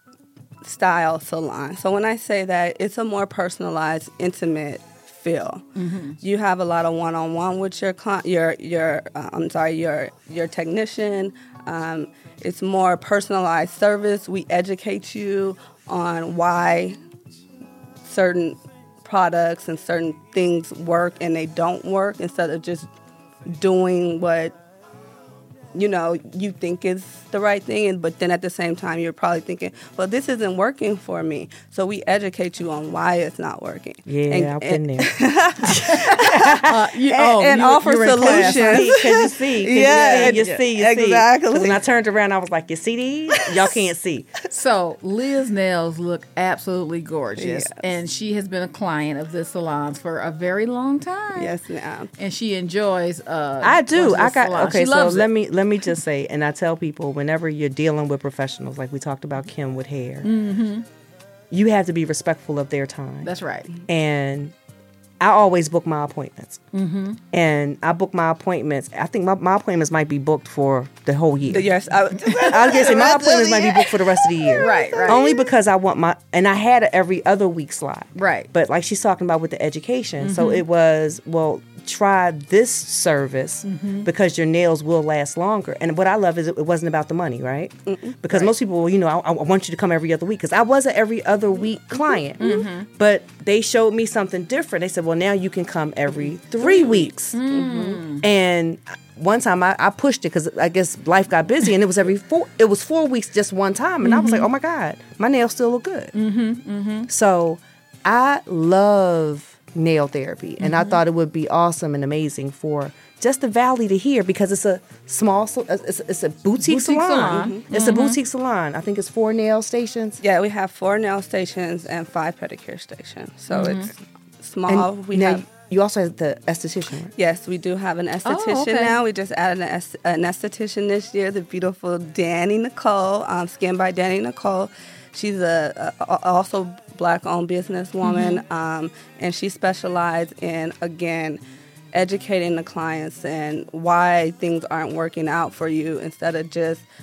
style salon. So when I say that, it's a more personalized, intimate feel. You have a lot of one-on-one with your client, your your uh, I'm sorry, your your technician. Um, it's more personalized service. We educate you on why certain products and certain things work and they don't work instead of just doing what you know you think is the right thing and but then at the same time you're probably thinking well this isn't working for me so we educate you on why it's not working Yeah, and, I've and, been there. Uh, you, and, oh, and you- offer you were in class. solutions Because you see, 'cause Yeah, you see, you see, you see. exactly. 'Cause When I turned around, I was like, "You see these? Y'all can't see." So Liz nails look absolutely gorgeous, Yes. and she has been a client of this salon for a very long time. yes ma'am and she enjoys. Uh, I do. going to I this got salon. okay. She So loves let it. me let me just say, and I tell people whenever you're dealing with professionals, like we talked about Kim with hair, you have to be respectful of their time. That's right. and I always book my appointments. Mm-hmm. And I book my appointments. I think my, my appointments might be booked for the whole year. yes I, I was gonna say my Rest of the appointments might be booked for the rest of the year. Right, right. Only because I want my and I had a every other week slot. Right. But like she's talking about with the education, so it was well try this service because your nails will last longer. And what I love is it, it wasn't about the money, right? Because most people, well, you know, I, I want you to come every other week because I was an every other week client, but they showed me something different. They said, well, now you can come every three weeks. Mm-hmm. And one time I, I pushed it because I guess life got busy, and it was every four. It was four weeks just one time, and I was like, "Oh my god, my nails still look good." Mm-hmm, mm-hmm. So I love nail therapy, and Mm-hmm. I thought it would be awesome and amazing for just the valley to hear because it's a small, sal- it's, it's a boutique, Boutique salon. Mm-hmm. salon. It's a Mm-hmm. boutique salon. I think it's four nail stations. Yeah, we have four nail stations and five pedicure stations. So it's small. Mm-hmm. And we now have you also have the esthetician. Right? yes, we do have an esthetician okay. now. We just added an, est- an esthetician this year. The beautiful Danny Nicole, um, Skin by Danny Nicole. She's a, a a- also black-owned businesswoman, um, and she specializes in again educating the clients and why things aren't working out for you instead of just